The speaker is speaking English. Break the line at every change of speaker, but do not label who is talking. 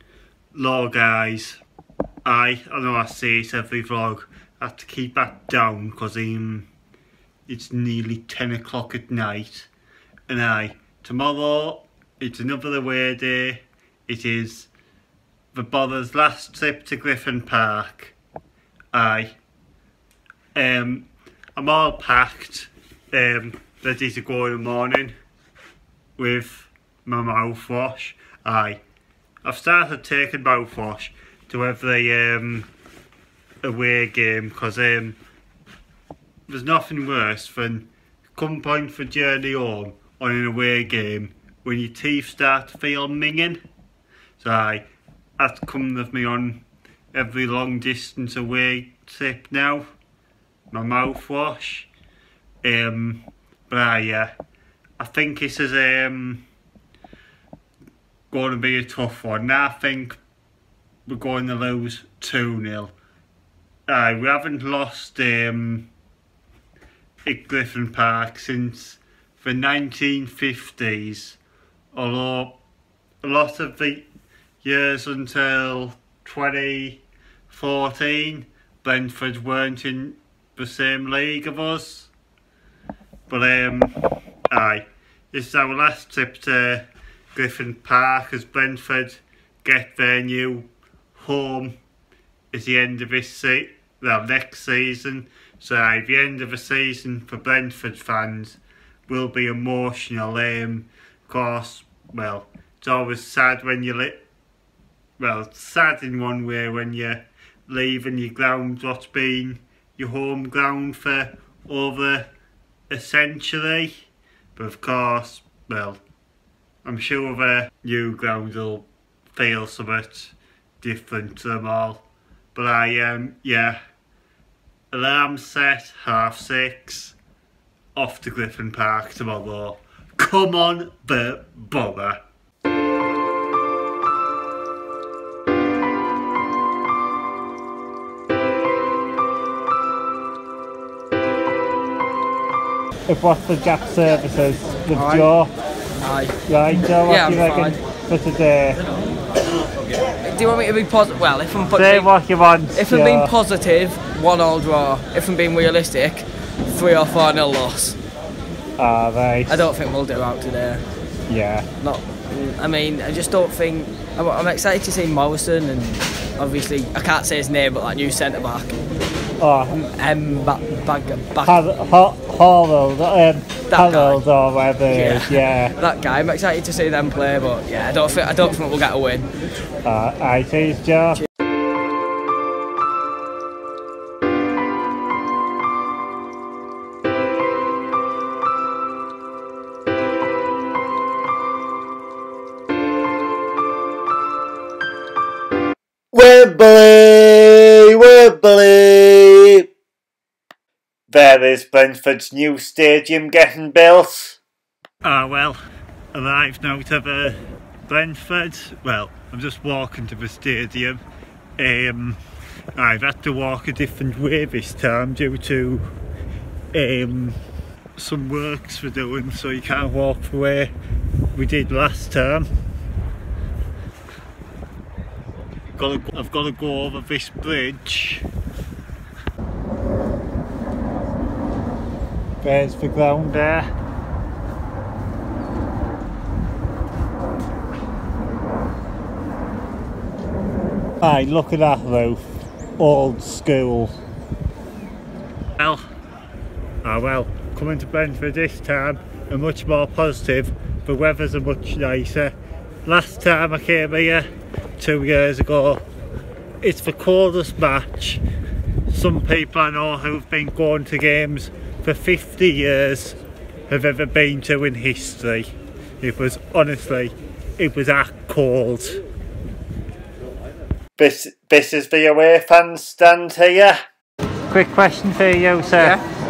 Hello guys, I, I know I say it every vlog, I have to keep that down because um, it's nearly 10 o'clock at night. And I, tomorrow it's another away day, it is the Boro's last trip to Griffin Park, I, um, I'm all packed, um, ready to go in the morning with my mouthwash, aye. I've started taking mouthwash to every um, away game because um, there's nothing worse than come point for journey home on an away game when your teeth start to feel minging. So I that's come with me on every long distance away trip now. My mouthwash. Um, but I, uh, I think this is um, going to be a tough one. I think we're going to lose 2 0. Uh, we haven't lost um, at Griffin Park since the 1950s, although a lot of the years until 2014, Brentford weren't in the same league of us. But, um, aye, is our last trip to Griffin Park as Brentford get their new home at the end of this se well, next season. So the end of the season for Brentford fans will be emotional. Um, of course, well, it's always sad when you li well, sad in one way when you're leaving your ground what's been your home ground for over a century. But of course, well, I'm sure the new ground will feel somewhat different to them all. But I, um, yeah, alarm set, half six, off to Griffin Park tomorrow. Come on, the Boro. If what's the Jack services with
Aye. Aye.
Right, Joe, what
Yeah,
do you
I'm
reckon for today?
Do you want me to be positive? Well, if I'm
Say
put,
what you want.
if I'm being positive, one all draw. If I'm being realistic, three or four nil loss.
Ah, right.
I don't think we'll do out today.
Yeah.
Not. I mean, I just don't think. I'm, I'm excited to see Morrison and obviously I can't say his name, but that new centre back,
Oh,
M. Back, back, back
Har- Har- Harold, um,
guy.
Harold or whatever it is, yeah.
that guy. I'm excited to see them play, but yeah, I don't think I don't think we'll get a win.
Uh, I cheers, Joe. Wembley, Wembley. There is Brentford's new stadium getting built. Ah, well, arrived now to the Brentford. Well, I'm just walking to the stadium. Um, I've had to walk a different way this time due to um, some works we're doing, so you can't walk the way we did last time. I've got to go over this bridge. There's the ground there. Aye, look at that roof. Old school. Well, ah well, coming to Brentford this time, are much more positive. The weathers much nicer. Last time I came here, two years ago, it's the coldest match. Some people I know who've been going to games for 50 years have ever been to in history. It was honestly, it was that cold. This, this is the away fans stand here. Quick question for you, sir.